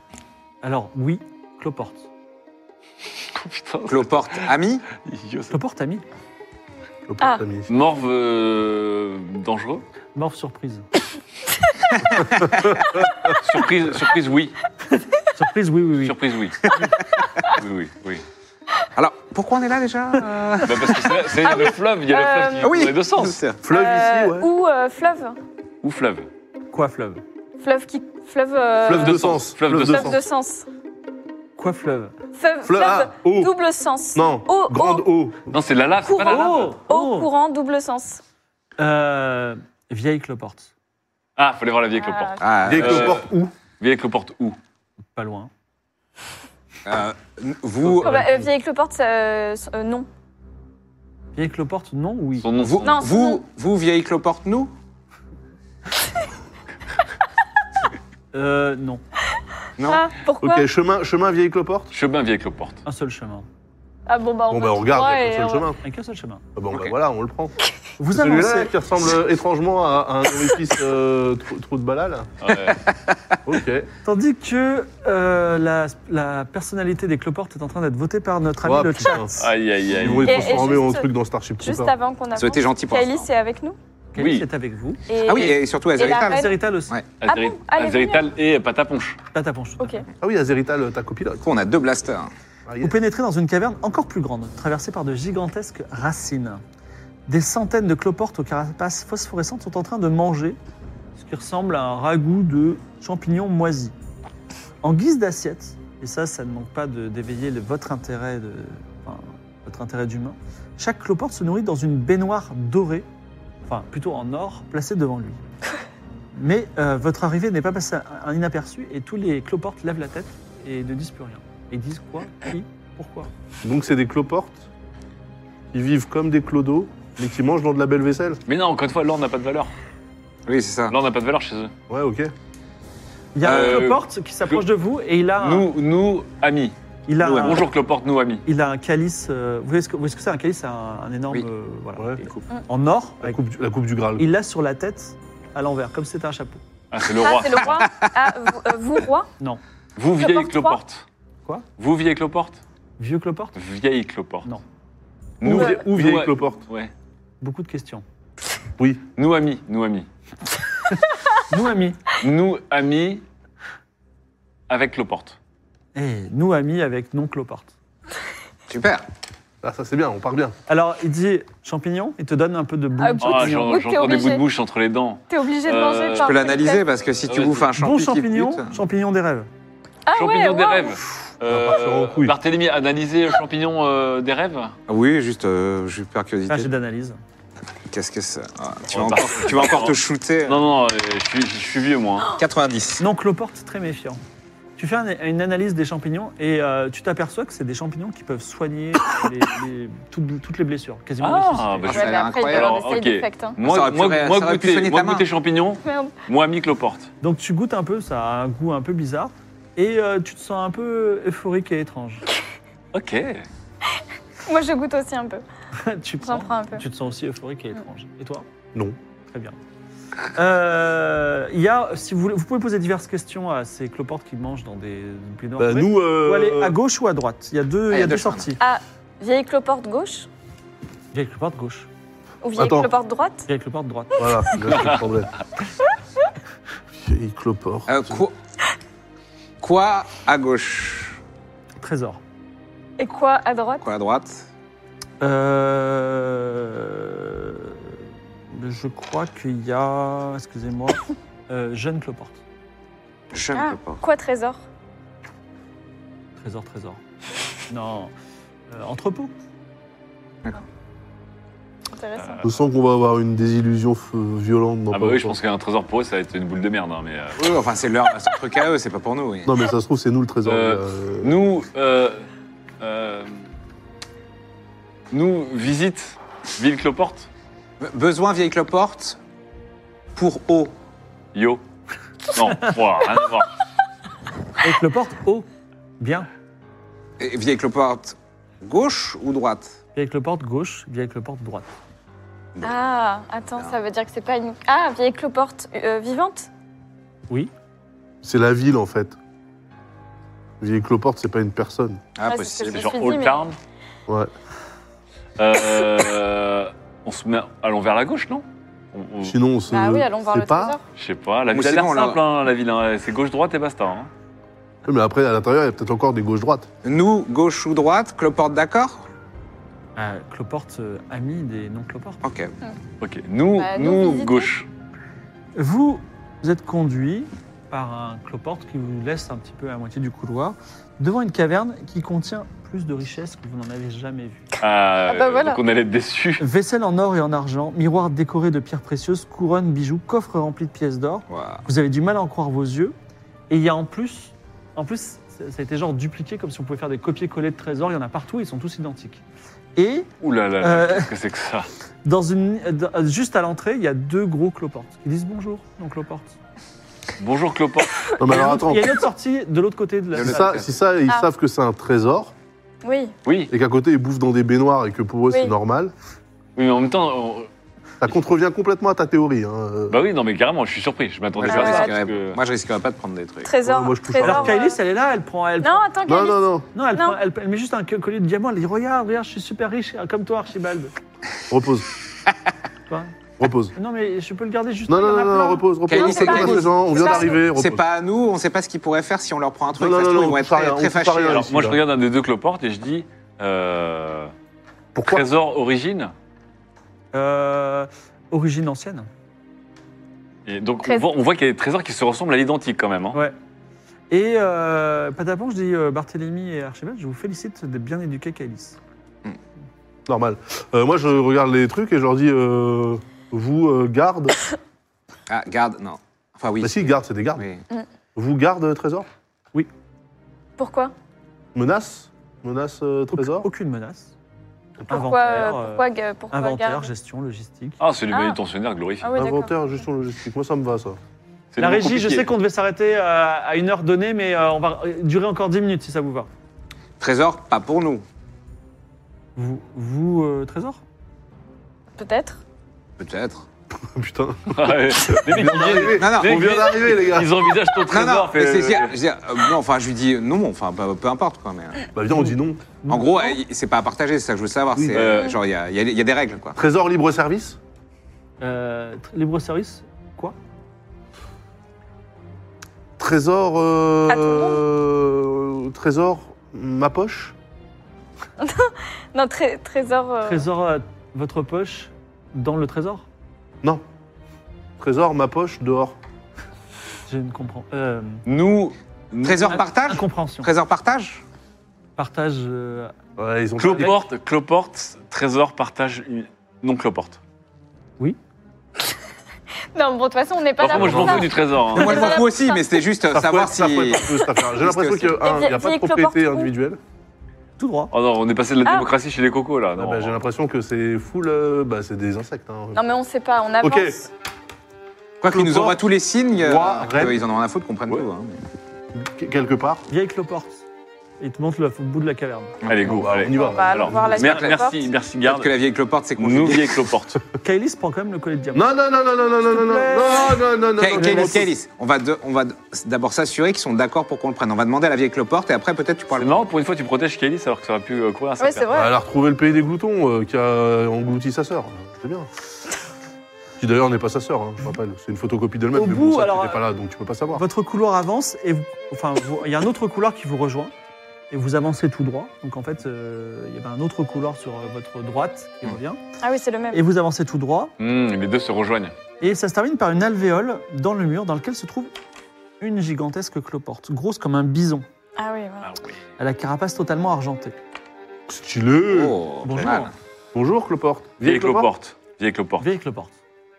Alors, oui, cloporte. Putain, Cloporte, ami c'est idiot, ça. Cloporte, ami. Le Ah. pote ami. Morve euh, dangereux. Morph surprise. Surprise, surprise, oui. Surprise, oui, oui, oui. Surprise, oui. Oui, oui, oui. Alors, pourquoi on est là déjà euh Bah, parce que c'est là- c'est Ah le fleuve, il y a le fleuve qui Ah court les deux sens. C'est- Fleuve Euh, ici, ouais. Ou euh, fleuve. Ou fleuve. Quoi, fleuve Fleuve qui. Fleuve. euh, Fleuve de de sens. sens. Fleuve de fleuve de sens. Quoi, fleuve Fleuve. Fleuve, ah, fleuve eau. Double sens. Oh, Non, Eau, grande eau, eau. Non, c'est la lave, c'est pas la lave. Oh, eau, oh. courant, double sens. Euh, Vieille cloporte. Ah, fallait voir la vieille cloporte. Ah, Dès que euh, le porte où Vieille cloporte où Pas loin. euh, vous, Ah, Oh, bah, euh, vieille cloporte, euh, euh, non. Vieille cloporte, non, oui. Son nom, vous, son- Non, vous, vous, vieille cloporte, nous Euh, non. Non. Ah, pourquoi Ok, chemin, chemin vieille cloporte Chemin vieille cloporte. Un seul chemin. Ah bon, bah on, Bon, va bah on tout regarde, droit il y et a qu'un on- seul chemin. Un qu'un seul chemin. Ah, Bon, bah Ok. voilà, on le prend. Vous Celui-là avancez. qui ressemble étrangement à, à un épice euh, trou, trou de balade. Ouais. Ok. Tandis que euh, la, la personnalité des cloportes est en train d'être votée par notre ami Oh, le putain. chat. Aïe, aïe, Ils aïe. vont les Et- et transformer en juste- truc dans Starship Juste Trooper. avant qu'on avance. Ça a été gentil pour Kailis l'instant. est avec nous Calice hein. Oui. est avec vous. Et- Ah oui, et surtout et la Azerital. reine- Azerital aussi. Ouais. Ah bon Azeri- Ah, les Azerital et Pataponche. Pataponche. Ok. Ah oui, Azerital, ta copilote. Du coup, on a deux blasters. Ah, Vous yes. pénétrez dans une caverne encore plus grande, traversée par de gigantesques racines. Des centaines de cloportes aux carapaces phosphorescentes sont en train de manger ce qui ressemble à un ragoût de champignons moisis. En guise d'assiette, et ça, ça ne manque pas de- d'éveiller le- votre intérêt, de, enfin, votre intérêt d'humain, chaque cloporte se nourrit dans une baignoire dorée, enfin plutôt en or, placée devant lui. Mais euh, votre arrivée n'est pas passée à- à inaperçue et tous les cloportes lèvent la tête et ne disent plus rien. Et disent quoi Qui Pourquoi Donc c'est des cloportes qui vivent comme des clodos, mais qui mangent dans de la belle vaisselle. Mais non, encore une fois, l'or n'a pas de valeur. Oui, c'est ça. L'or n'a pas de valeur chez eux. Ouais, ok. Il y a Euh, un cloporte qui s'approche de vous et il a, Ah. un- Nous, nous, amis. il a, Nous, un- amis. Bonjour Cloporte, nous, amis. il a un calice. euh, vous voyez ce que vous voyez ce que c'est un calice C'est un, un énorme. Oui. euh, voilà, Ouais. et- en or. La avec- coupe, du- la coupe du Graal. il l'a sur la tête à l'envers, comme si c'était un chapeau. Ah, c'est le Ah, roi. c'est le roi. Ah, vous, euh, vous, roi Vous, vieille Cloporte trois. Cloporte. Quoi Vous, vieille Cloporte Vieux cloporte Vieille Cloporte. Non. Nous, Ouais. vie- ou vieille Ouais. cloporte. Ouais. Beaucoup de questions. Nous, amis. Nous, amis. Nous, amis. Nous, amis, avec Cloporte. Eh, nous, amis, avec non cloporte. Super. Ah, ça c'est bien, on part bien. Alors, il dit champignon, il te donne un peu de bout Ah, de bon Ah, champignon. j'en- Oui, t'es j'entends des obligé. bouts de bouche entre les dents. T'es obligé de Euh, manger je Je par peux l'analyser parce que si Ah, tu vas-y. bouffes un Bon champi qui champignon, bute- champignon des rêves. Ah champignon ouais, des waouh. rêves. va partir en couille. Barthélemy, analyser le champignon euh, des rêves Oui, juste, euh, j'ai peur Ah, j'ai curiosité. d'analyse. Qu'est-ce que c'est Ah, tu, On vas va encore, pas- tu vas encore Non. te shooter. hein. Non, non, euh, je suis, je suis vieux, moi. Ah, hein. 90. Non cloporte, très méfiant. Tu fais un- une analyse des champignons et euh, tu t'aperçois que c'est des champignons qui peuvent soigner les- les- toutes, toutes les blessures, quasiment. Ah, ressusciter. bah, Ouais, Ça a mais l'air après, il va y avoir incroyable. des side Alors, ok. effects, hein. Ça aurait Moi, pu moi, ré- moi, ça aurait pu goûter, soigner moi, ta main. goûter champignon, Mais on- moi, ami Cloporte. Donc tu goûtes un peu, ça a un goût un peu bizarre et euh, tu te sens un peu euphorique et étrange. Ok. Ah bah Moi, je goûte aussi un peu. tu, prends, J'en prends un peu. tu te sens aussi euphorique et étrange. Et toi Non. Très bien. Euh, Il y a, si vous, voulez- vous pouvez poser diverses questions à ces cloportes qui mangent dans des baignoires. Bah, dorées. nous, euh, Ou aller à gauche ou à droite. Il y a deux, Ah, il y a deux sorties. Vieille cloporte gauche Vieille cloporte gauche. ou vieille Attends. cloporte droite Vieille cloporte droite. Voilà, là, c'est le problème. Vieille cloporte. Euh, quoi, quoi à gauche Trésor. Et quoi à droite Quoi à droite Euh... Je crois qu'il y a, excusez-moi, euh, jeune cloporte. Je Ah. ne peux pas. Quoi trésor Trésor, trésor. Non. Euh, entrepôt. Intéressant. Je sens qu'on va avoir une désillusion f- violente dans Ah, pas bah oui, je longtemps. pense qu'un trésor pour eux, ça va être une boule de merde. hein, mais, euh, Oui, enfin, c'est leur c'est leur truc à eux, c'est pas pour nous. oui. Non, mais ça se trouve, c'est nous le trésor. Euh, mais, euh, Nous, euh, euh, nous visite Ville Cloporte. Be- Besoin vieille cloporte pour eau. Yo. Non, ouah, rien à voir. Et cloporte, haut. Bien. Et vieille cloporte gauche ou droite Vieille cloporte gauche, vieille cloporte droite. Ah, attends, ça veut dire que c'est pas une. Ah, vieille cloporte euh, vivante C'est la ville, en fait. Vieille cloporte, c'est pas une personne. Ah, Ouais, possible. C'est c'est genre Je me suis Old dit, Town. Ouais. Euh, on se met, allons vers la gauche, non On- on- Je Sinon, on se- Bah oui, allons voir c'est le pas... trésor. sais pas, la Ou ville a l'air sinon, là- simple, hein, la ville. hein, C'est gauche-droite et basta. hein. Oui, Mais après, à l'intérieur, il y a peut-être encore des gauches-droites. Nous, gauche ou droite, cloporte d'accord Euh, cloporte, euh, ami des non-cloportes. Ok. Ok, nous, Bah, nous nous, visiter. gauche. Vous êtes conduit par un cloporte qui vous laisse un petit peu à moitié du couloir devant une caverne qui contient plus de richesses que vous n'en avez jamais vues. Ah, bah voilà. Donc on allait être déçus. Vaisselle en or et en argent, miroir décoré de pierres précieuses, couronnes, bijoux, coffres remplis de pièces d'or. Ouah. Vous avez du mal à en croire vos yeux. Et il y a en plus, en plus, ça ça a été genre dupliqué comme si on pouvait faire des copier-coller de trésors. Il y en a partout, ils sont tous identiques. Et Ouh là là, Euh. qu'est-ce que c'est que ça dans une, dans- juste à l'entrée, il y a deux gros cloportes qui disent bonjour, non cloportes. Bonjour Cloporte. Non, mais alors Ah, attends. Il y a une autre sortie de l'autre côté de la. Si ça, si ça, ils Ah. savent que c'est un trésor Oui. Oui, et qu'à côté, ils bouffent dans des baignoires et que pour eux, Oui. c'est normal, oui, mais en même temps, on- ça contrevient complètement à ta théorie. hein. Euh, Bah oui, non, mais carrément, je suis surpris. Je Moi m'attendais je, pas à ça. risquerais, parce que- moi, je risquerais pas de prendre des trucs. Trésor. Ouais, moi, je touche trésor Alors euh, Kailis, elle est là, elle prend, elle Non, attends, Non, Kailis. non, non. Non, elle, Non. prend- elle- elle met juste un que- collier de diamants. Elle dit Regarde, regarde, je suis super riche, comme toi, Archibald. Repose. Tu vois Repose. Non, mais je peux le garder juste Non, il y en non, a non, non, plein. repose, repose. Kaylee, repose, c'est Kaylee. les gens, on vient C'est pas- d'arriver, repose. C'est pas à nous, on ne sait pas ce qu'ils pourraient faire si on leur prend un truc. Non, ça se non, trouve, non, ils on vont être fout rien, très, on très fout pas fâchés. rien. Alors, ici, moi, je là. regarde un des deux cloportes et je dis euh, Pourquoi Trésor Origine. Euh, origine ancienne. Et donc, on Trésor. voit, on voit qu'il y a des trésors qui se ressemblent à l'identique quand même. hein. Ouais. Et euh, Patapon, je dis euh, Barthélemy et Archibald, je vous félicite d'être bien éduqués, Calis. Normal. Euh, moi, je regarde les trucs et je leur dis euh, vous, euh, garde. Ah, garde, non. Enfin, oui. Bah, si, garde, c'est des gardes. Oui. Vous, garde, euh, trésor Pourquoi Menace Menace, euh, trésor Aucune menace. Pourquoi, euh, Inventaire, euh, pourquoi, ga- pourquoi inventaire, garde gestion, logistique. Ah, c'est Ah. manutentionnaire glorifié. Ah oui, d'accord. Inventaire, gestion logistique. Moi, ça me va, ça. C'est La le nom régie, je compliqué. sais qu'on devait s'arrêter euh, à une heure donnée, mais euh, on va euh, durer encore 10 minutes si ça vous va. Trésor, pas pour nous. Vous, vous euh, Trésor Peut-être. Peut-être. Putain. Ah ouais. Les mecs, ils viennent- Non, non. Mais- On vient d'arriver, les gars. Ils envisagent ton Non, trésor. non, fait- mais c'est- c'est- je veux dire, euh, non, enfin, je lui dis euh, non, enfin, peu, peu importe, quoi. Mais, euh, Bah, viens, on dit non. en gros, euh, c'est pas à partager, c'est ça que je veux savoir. Oui. c'est, euh, Euh, genre, il y a, il y a- il y a des règles, quoi. Trésor libre-service Euh, tr- libre service, quoi Trésor. À tout euh, Trésor, ma poche Non, tré- trésor. euh, Trésor, euh, votre poche dans le trésor Non. Trésor, ma poche, dehors. Je ne comprends. euh, Nous. Ah, Trésor partage incompréhension. Trésor partage Partage. euh, Ouais, ils ont pas- Cloporte, cloporte, trésor, partage, uni- non cloporte. Non, bon, de toute façon, on n'est pas là Après, moi, je pour m'en ça. fous du trésor. hein. Moi, je m'en fous aussi, mais c'était juste euh, Ça savoir fouette, ça fouette si. un peu, cette affaire. J'ai l'impression Parce que qu'il c'est- n'y a pas de Vieille cloporte propriété où individuelle. tout droit. Oh non, on est passé de la Ah. démocratie chez les cocos là. Ah non. bah, J'ai l'impression que c'est full. euh, bah, c'est des insectes. hein. Non, mais on sait pas, on avance. Ok. Quoi qu'ils nous Clopin, envoient tous les signes, roi, euh, reine. qu'ils en ont rien à foutre, qu'on prenne Ouais. tout. hein, mais- Qu- Quelque part. Vieille cloporte. Il te montre le bout de la caverne. Allez, go, Bah, allez. on y va. On va alors voir la mer- suite. merci, merci, Peut-être garde. que la vieille cloporte, c'est qu'on Nous, vieille cloporte. Kailis prend quand même le collet de diamant. Non, non, non, non, non, non, non, non, non, non, non, non, non, Ca- non, Kailis, non. Kailis, on va, de- on va d- d'abord s'assurer qu'ils sont d'accord pour qu'on le prenne. On va demander à la vieille cloporte et après peut-être tu pourras C'est le marrant, pour une fois, tu protèges Kélis alors que ça aurait pu euh, courir à sa Ouais, c'est perte. vrai. Elle a retrouvé le pays des gloutons euh, qui a englouti sa sœur. C'est bien. Qui d'ailleurs n'est pas sa sœur, hein, je rappelle. C'est une photocopie d'elle-même. Au mais bout, bon, ça, alors, t'étais pas là, donc tu peux pas savoir. Votre couloir avance et vous- enfin vous- il y a un autre couloir qui vous rejoint et vous avancez tout droit. Donc en fait euh, il y avait un autre couloir sur euh, votre droite qui Mm. revient Ah oui, c'est le même. et vous avancez tout droit Hum, les deux se rejoignent. et ça se termine par une alvéole dans le mur dans lequel se trouve une gigantesque cloporte grosse comme un bison. Ah oui, voilà. Ah oui. Elle a la carapace totalement argentée. Stylé Oh, pas Bonjour. mal. Bonjour, Cloporte. Vieille cloporte. Vieille cloporte. Vieille cloporte.